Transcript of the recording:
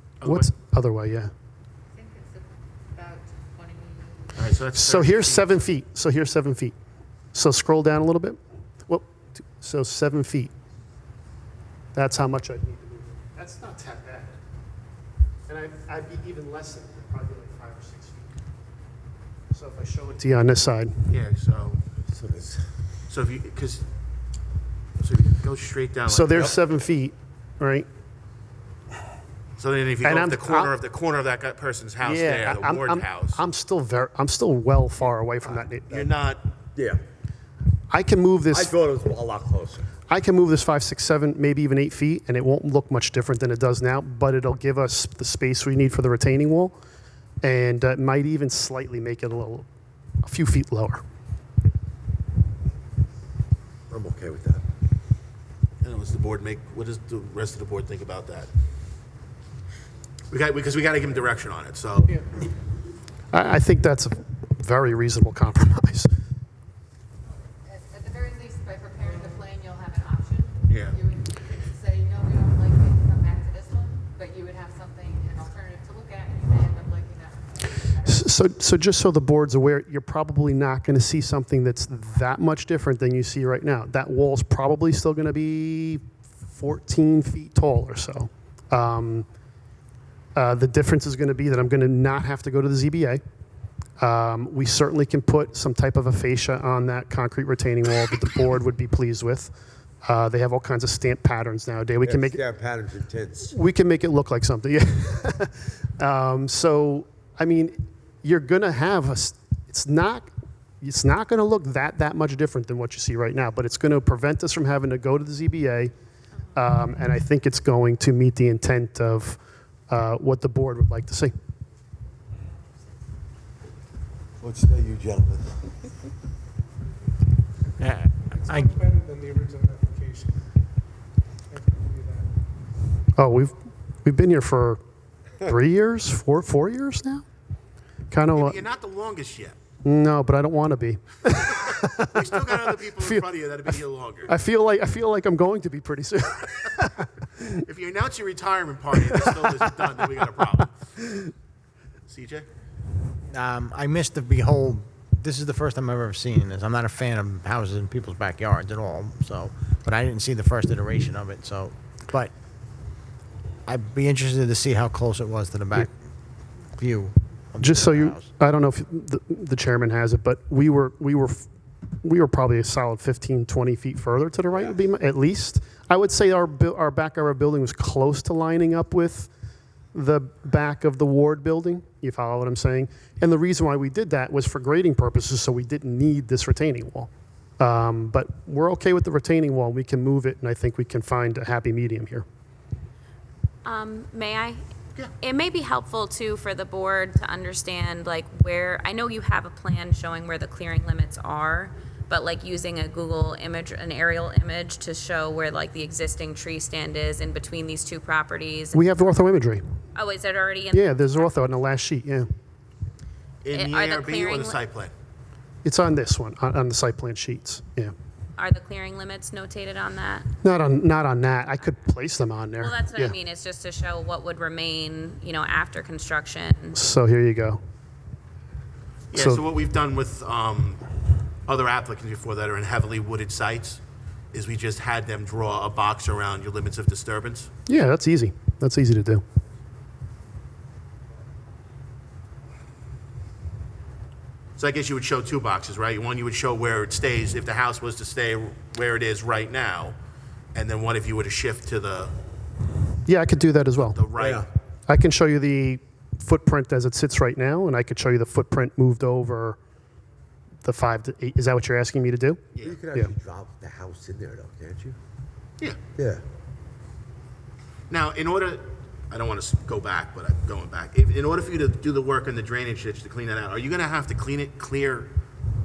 Other Oh, What's other way? Yeah. I think it's about 20, All right, so that's. So 30 here's feet. seven feet. So here's seven feet. So scroll down a little bit. Well, t- so seven feet. That's how much I need to move. it. That's not that bad. And I'd, I'd be even less than that, probably like five or six feet. So if I show it to you on this side, Yeah, so, So it's- so if you, because, so if you go straight down. so like there's that. seven feet, right? So then if you and go I'm- up the corner I'm- of, the corner of that guy- person's house there, the I'm, Ward I'm, house. I'm still very, I'm still well far away from that. You're na- not, Yeah, I can move I this. thought it was a lot closer. I can move this five, six, seven, maybe even eight feet, and it won't look much different than it does now, but it'll give us the space we need for the retaining wall, and uh, might even slightly make it a little, a few feet lower. I'm okay with that. and it was the board make, what does the rest of the board think about that? We got, because we got to give him direction on it, so. I, I think that's a very reasonable compromise. at at the very least, by preparing the plan, you'll have an option. Yeah. You would say, no, we don't like it, come back to this one, but you would have something, an alternative to look at, and you may end up liking that. one. So, so just so the board's aware, you're probably not going to see something that's that much different than you see right now. That wall's probably still going to be 14 feet tall or so. Um, uh, the difference is going to be that I'm going to not have to go to the ZBA. Um, we certainly can put some type of a fascia on that concrete retaining wall that the board would be pleased with. Uh, they have all kinds of stamp patterns nowadays. We can make it Yeah, patterns and tints. we can make it look like something. Yeah. um, so I mean, you're gonna have a. s- It's not. It's not gonna look that that much different than what you see right now, but it's gonna prevent us from having to go to the ZBA, um, and I think it's going to meet the intent of uh, what the board would like to see. What say you gentlemen? Yeah, I, It's better than the original application. I can give you that. Oh, we've we've been here for three years, four four years now. Kind of You're not the longest yet. no, but I don't want to be. We still got other people in front of you that'll be here longer. I feel like I feel like I'm going to be pretty soon. If you announce your retirement party and it still isn't done, then we got a problem. CJ? um, I missed the behold. This is the first time I've ever seen this. I'm not a fan of houses in people's backyards at all. So, but I didn't see the first iteration of it. So, but I'd be interested to see how close it was to the back view. of Just so the you, house. I don't know if the, the chairman has it, but we were, we were, f- we were probably a solid 15, 20 feet further to the right would be, my- at least. I would say our, bu- our back of our building was close to lining up with the back of the ward building. You follow what I'm saying? And the reason why we did that was for grading purposes, so we didn't need this retaining wall. Um, but we're okay with the retaining wall. We can move it, and I think we can find a happy medium here. Um, may I? It may be helpful too for the board to understand like where, I know you have a plan showing where the clearing limits are, but like using a Google image, an aerial image to show where like the existing tree stand is in between these two properties. We have ortho imagery. Oh, is it already in? Yeah, there's ortho on the last sheet, yeah. In the Eh, Are the ARB or clearing the li- site plan? It's on this one, on, on the site plan sheets. Yeah. Are the clearing limits notated on that? Not on, not on that. I could place them on there. Well, that's what Yeah. I mean. It's just to show what would remain, you know, after construction. So here you go. Yeah, So- so what we've done with um, other applicants before that are in heavily wooded sites is we just had them draw a box around your limits of disturbance. Yeah, that's easy. That's easy to do. So I guess you would show two boxes, right? One you would show where it stays, if the house was to stay where it is right now, and then one if you were to shift to the, Yeah, I could do that as well. the right. Yeah. I can show you the footprint as it sits right now, and I could show you the footprint moved over the five to eight. Is that what you're asking me to do? You can Yeah. actually drop the house in there though, can't you? Yeah. Yeah. Now, in order, I don't want to go back, but I'm going back. If- In order for you to do the work on the drainage ditch to clean that out, are you going to have to clean it clear